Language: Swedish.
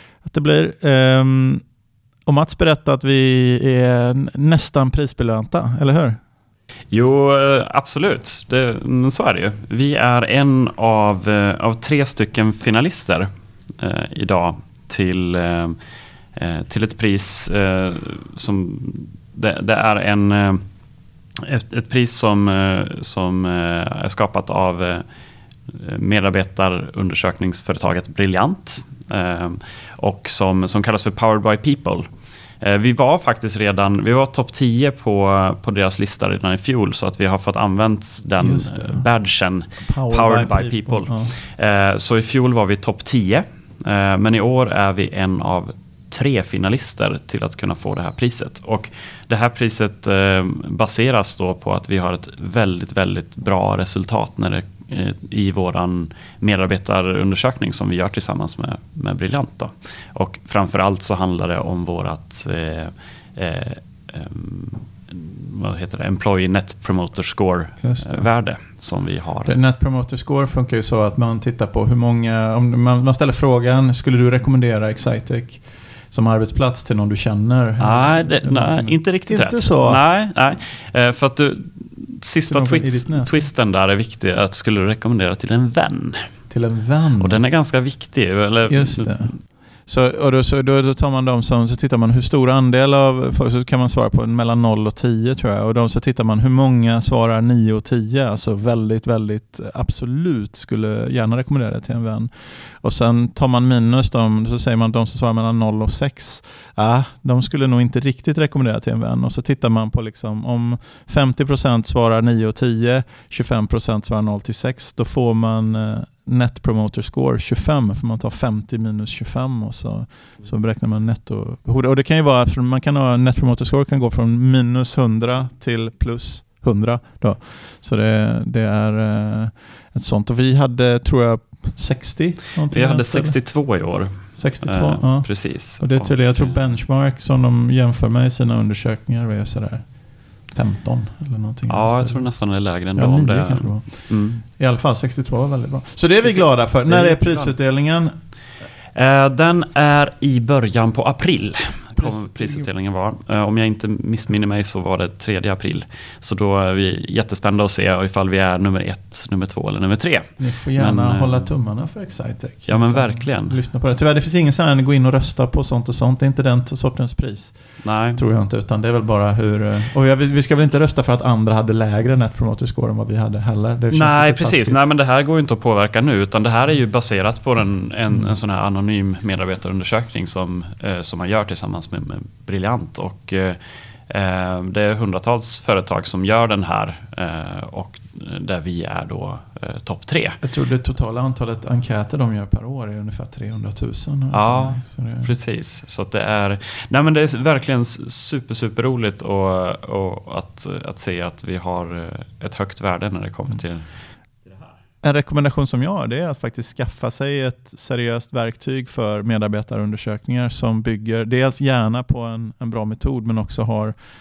att det blir. Um, och Mats berättade att vi är nästan prisbelönta, eller hur? Jo, eh, absolut. Det, så är det ju. Vi är en av, eh, av tre stycken finalister eh, idag till, eh, eh, till ett pris eh, som... Det, det, är en, ett, ett pris som, som är skapat av medarbetarundersökningsföretaget Briljant och som, som kallas för Powered by People. Eh, vi var faktiskt redan, vi var topp 10 på, på deras lista redan i fjol så att vi har fått använt den eh, badgen, Powered, Powered by, by, People. people. Ja. Eh, så i fjol var vi topp 10, men i år är vi en av tre finalister till att kunna få det här priset. Och det här priset baseras då på att vi har ett väldigt, väldigt bra resultat när det Eh, i vår medarbetarundersökning som vi gör tillsammans med, med Brilliant. Då. Och framförallt så handlar det om vårt eh, eh, vad heter det? Employee Net Promoter Score-värde som vi har. Net Promoter Score funkar ju så att man tittar på hur många, om man, man ställer frågan, skulle du rekommendera Excitec? som arbetsplats till någon du känner? Nej, det, nej inte riktigt inte rätt. Så. Nej, nej. För att du, sista twist, twisten där är viktig. Att skulle du rekommendera till en vän? Till en vän? Och den är ganska viktig. Eller, Just det. Så, och då, så då, då, tar man de som, så tittar man hur stor andel av, så kan man svara på mellan 0 och 10 tror jag. Och de så tittar man hur många svarar 9 och 10. Alltså väldigt, väldigt eh, absolut skulle gärna rekommendera det till en vän. Och sen tar man minus dem, så säger man de som svarar mellan 0 och 6. Ah, de skulle nog inte riktigt rekommendera till en vän. Och så tittar man på liksom, om 50% svarar 9 och 10, 25% svarar 0 till 6. Då får man eh, Net Promoter Score 25 för man tar 50 minus 25 och så, så beräknar man netto. Och det kan ju vara, man kan ha Net Promoter Score kan gå från minus 100 till plus 100. Då. Så det, det är eh, ett sånt. Och vi hade, tror jag, 60? Vi hade 62 i år. 62, eh, ja. Precis. Och det är tydligen, jag tror benchmark som de jämför med i sina undersökningar är sådär 15 eller någonting. Ja, jag tror nästan det är lägre ändå. Ja, 9 det kanske mm. I alla fall 62 var väldigt bra. Så det är vi glada för. När är prisutdelningen? Eh, den är i början på april kommer prisutdelningen vara. Eh, om jag inte missminner mig så var det 3 april. Så då är vi jättespända att se ifall vi är nummer ett, nummer två eller nummer tre. Ni får gärna men, eh, hålla tummarna för Excitec. Ja men verkligen. Lyssna på det. Tyvärr det finns ingen sån här gå in och rösta på sånt och sånt. Det är inte den sortens pris. Nej. Tror jag inte. Utan det är väl bara hur... Eh, och vi ska väl inte rösta för att andra hade lägre Net Promoter Score än vad vi hade heller. Nej precis. Taskigt. Nej men det här går ju inte att påverka nu. Utan det här är ju baserat på en, en, mm. en sån här anonym medarbetarundersökning som, som man gör tillsammans med, med briljant. Och, eh, eh, det är hundratals företag som gör den här eh, och där vi är då eh, topp tre. Jag tror det totala antalet enkäter de gör per år är ungefär 300 000. Ja, det... precis. Så det är, nej men det är verkligen super, super roligt och, och att, att se att vi har eh, ett högt värde när det kommer mm. till en rekommendation som jag har det är att faktiskt skaffa sig ett seriöst verktyg för medarbetarundersökningar som bygger dels gärna på en, en bra metod men också har